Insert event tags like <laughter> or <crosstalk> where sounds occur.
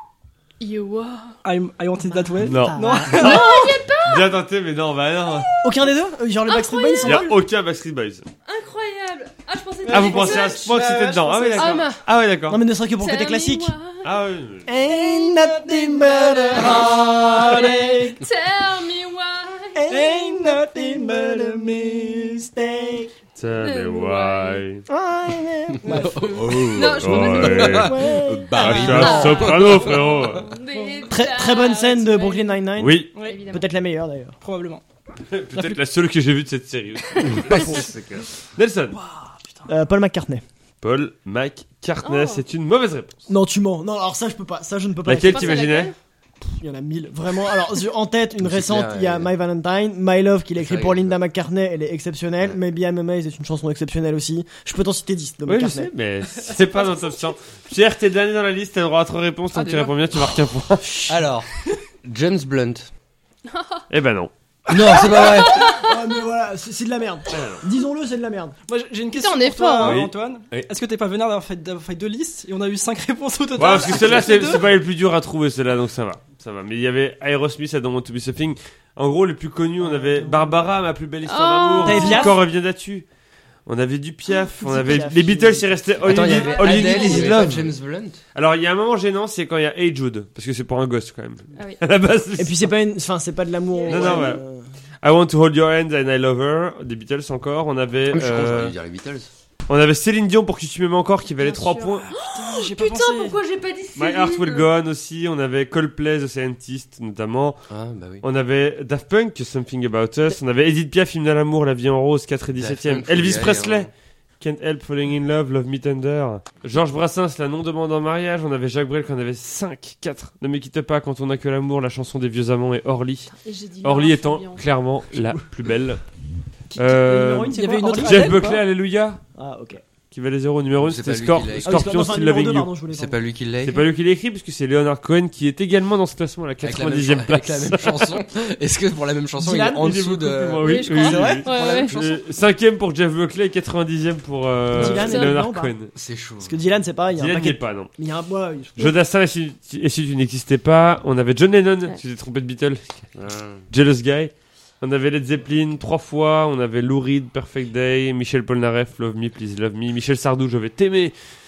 You are... I'm- I wanted that way. Non. Non. Bien tenté, mais non, bah non. Ah, Oh. Aucun des deux Euh, Genre les Backstreet Boys, ils sont Il n'y a mal aucun Backstreet Boys. Incroyable Ah, je pensais c'est Ah, vous pensez à ce point que c'était dedans. Ah, oui, Ah, d'accord. ma- Ah, ouais, d'accord. Non, mais ne serait que pour le Tell côté me classique. why, Ah, oui. Ain't nothing but a heartache. Tell me why. Ain't nothing but a mistake. Tell me why. Oh, I am- Bref, Non, je comprends pas. ouais. Ah, c'est bah. un soprano, frérot. Des <laughs> Très, très bonne scène de dates, Brooklyn Nine-Nine. Oui, ouais, évidemment. Peut-être la meilleure d'ailleurs. Probablement. peut-être la seule que j'ai vue de cette série. <laughs> C'est clair. Nelson. Euh, Paul McCartney. Paul McCartney, Oh. c'est une mauvaise réponse. Non, tu mens. Non, alors ça, je peux pas. Ça, je ne peux pas. Laquelle penses à t'imaginais laquelle Il y en a mille. Vraiment. Alors, sur- en tête, une C'est récente, clair, il y a ouais. My Valentine. My Love, qu'il a écrit Ça, pour il y a- Linda McCartney. Elle est exceptionnelle. Ouais. Maybe I'm Amazed est une chanson exceptionnelle aussi. Je peux t'en citer 10 de Oui, je McCartney. sais, mais c'est pas dans le top 100. Pierre, t'es dernier dans la liste, t'as le droit à trois réponses. Tant Ah, que tu déjà réponds bien, tu marques un point. Oh, Alors, <laughs> James Blunt. Eh ben non. Non, c'est pas vrai. Ah, mais voilà, c'est c'est de la merde. Oh. Disons-le, c'est de la merde. Moi, j'ai- j'ai une question Putain, on est pour toi, fort, hein. hein, Oui. Antoine. Oui. Est-ce que t'es pas vénère d'avoir fait, d'avoir fait deux listes et on a eu cinq réponses au total Ouais, parce que celle-là, c'est Deux. c'est pas les plus durs à trouver, celle-là, donc ça va. Ça va. Mais il y avait Aerosmith à Don't Want to Be Something. En gros, les plus connus, on avait Barbara, ma plus belle histoire Oh. d'amour. T'avais Piaf Encore revient là-dessus. On avait du Piaf, on c'est avait Piaf. les Beatles, il restait <laughs> All Attends, il y You avait Need- All You Adele, Need il y Is avait pas Love. James Blunt. Alors, il y a un moment gênant, c'est quand il y a Hey Jude, parce que c'est pour un gosse quand même. Ah oui. À la base, c'est Et puis c'est pas une, enfin c'est pas de l'amour. Non, non, ouais. euh, I Want to Hold Your Hand and I Love Her, des Beatles encore. On avait, Je suis con, j'aurais euh, dû dire les Beatles. on avait Céline Dion pour qui tu m'aimes encore qui valait Bien 3 sûr. points. Putain, j'ai pas Putain, pensé. pourquoi j'ai pas dit ça My Heart Will Go On aussi. On avait Coldplay, The Scientist notamment. Ah, bah oui. On avait Daft Punk, Something About Us. On avait Edith Piaf, Hymne à l'amour, La vie en rose, 4 et 17 e Daft Punk, Elvis faut y Presley. aller, hein. Can't Help Falling in Love, Love Me Tender. Georges Brassens, La non-demande en mariage. On avait Jacques Brel, qu'on avait 5, 4. Ne me quitte pas quand on n'a que l'amour, la chanson des vieux amants et Orly. Et j'ai dit Orly Laurent étant Fabian. clairement la plus belle. Qui- Euh, le numéro une, il y c'est quoi, avait une autre Orly Jeff Adele, ou pas Buckley, Alléluia, Ah ok. qui valait 0. Numéro 1, C'est c'était pas lui Scor- qui l'a écrit. Scorpion, Ah oui, c'est- non, enfin, Still numéro Loving deux, You. pardon, je voulais, C'est pardon. pas lui qui l'a C'est pas lui qui l'a écrit, puisque c'est Leonard Cohen qui est également dans ce classement à la Avec la même 90e chan- place. Avec la même chanson. Est-ce que pour la même chanson, Dylan, il est en Il est dessous beaucoup plus loin, de. oui, Oui, je oui, crois. oui, oui. Ouais, <laughs> ouais, ouais. Euh, Cinquième pour Jeff Buckley et 90e pour euh, Dylan, Leonard non, bah. Cohen. C'est chaud. hein. Parce que Dylan c'est pareil. Il y a un Dylan n'y est pas, paquet. non. Mais il y a un bois. il- Jodassin, et si, et si tu n'existais pas, on avait John Lennon, Ouais. tu t'es trompé de Beatles, Ah. Jealous Guy. On avait Led Zeppelin trois fois, on avait Lou Reed, Perfect Day, Michel Polnareff, Love Me, Please Love Me, Michel Sardou, Je vais t'aimer.